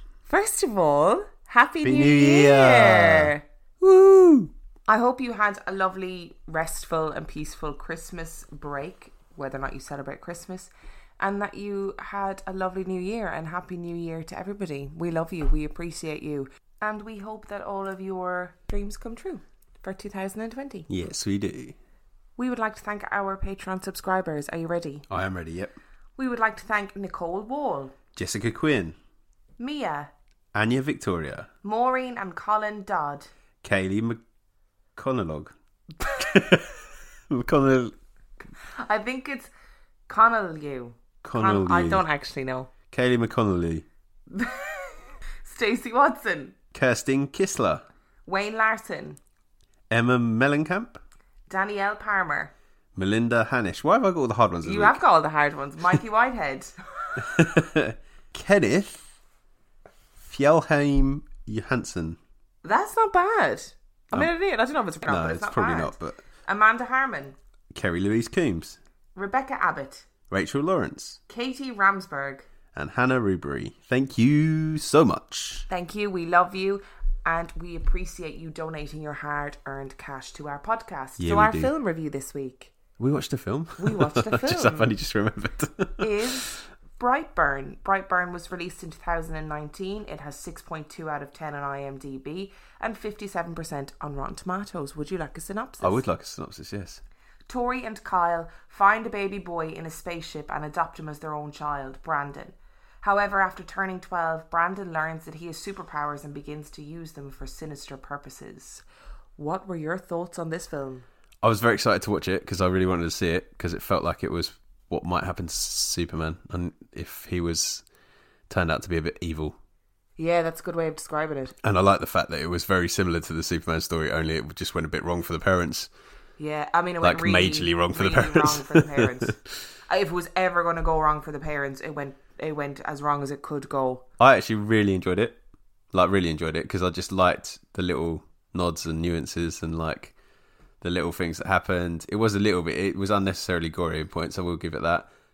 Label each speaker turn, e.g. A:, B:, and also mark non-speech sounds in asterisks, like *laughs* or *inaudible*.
A: First of all, Happy,
B: Happy
A: New,
B: New
A: Year.
B: Year. Woo!
A: I hope you had a lovely, restful, and peaceful Christmas break, whether or not you celebrate Christmas, and that you had a lovely New Year and Happy New Year to everybody. We love you, we appreciate you, and we hope that all of your dreams come true for 2020.
B: Yes, we do.
A: We would like to thank our Patreon subscribers. Are you ready?
B: I am ready. Yep.
A: We would like to thank Nicole Wall,
B: Jessica Quinn,
A: Mia,
B: Anya Victoria,
A: Maureen, and Colin Dodd.
B: Kaylee McConnell. *laughs* McConnell.
A: I think it's Connell you.
B: Connell.
A: I don't actually know. *laughs*
B: Kaylee McConnelly.
A: Stacey Watson,
B: Kirsten Kissler.
A: Wayne Larson,
B: Emma Mellencamp.
A: Danielle Palmer.
B: Melinda Hanish. Why have I got all the hard ones?
A: You
B: week?
A: have got all the hard ones. Mikey Whitehead, *laughs* *laughs*
B: Kenneth Fjellheim Johansson.
A: that's not bad. I mean, oh. I don't- I don't know if it's pronounced,
B: No,
A: but
B: it's,
A: it's, not
B: probably
A: bad.
B: not, but
A: Amanda Harmon,
B: Kerry Louise Coombs,
A: Rebecca Abbott,
B: Rachel Lawrence,
A: Katie Ramsberg.
B: and Hannah Rubery. Thank you so much.
A: Thank you. We love you. And we appreciate you donating your hard earned cash to our podcast.
B: Yeah,
A: so, our
B: do.
A: film review this week
B: We watched a film.
A: We watched a *laughs*
B: just
A: film.
B: I've only just remembered. *laughs*
A: is Brightburn. Brightburn was released in 2019. It has 6.2 out of 10 on IMDb and 57% on Rotten Tomatoes. Would you like a synopsis?
B: I would like a synopsis, yes.
A: Tori and Kyle find a baby boy in a spaceship and adopt him as their own child, Brandon. However, after turning 12, Brandon learns that he has superpowers and begins to use them for sinister purposes. What were your thoughts on this film?
B: I was very excited to watch it because I really wanted to see it because it felt like it was what might happen to Superman and if he was turned out to be a bit evil.
A: Yeah, that's a good way of describing it.
B: And I like the fact that it was very similar to the Superman story, only it just went a bit wrong for the parents.
A: Yeah, I mean, it
B: Like,
A: went really,
B: majorly wrong for the
A: really
B: parents.
A: wrong for the parents. *laughs* If it was ever going to go wrong for the parents, it went it went as wrong as it could go.
B: I actually really enjoyed it. Like, really enjoyed it because I just liked the little nods and nuances and like the little things that happened. It was a little bit, it was unnecessarily gory in points, I will give it that.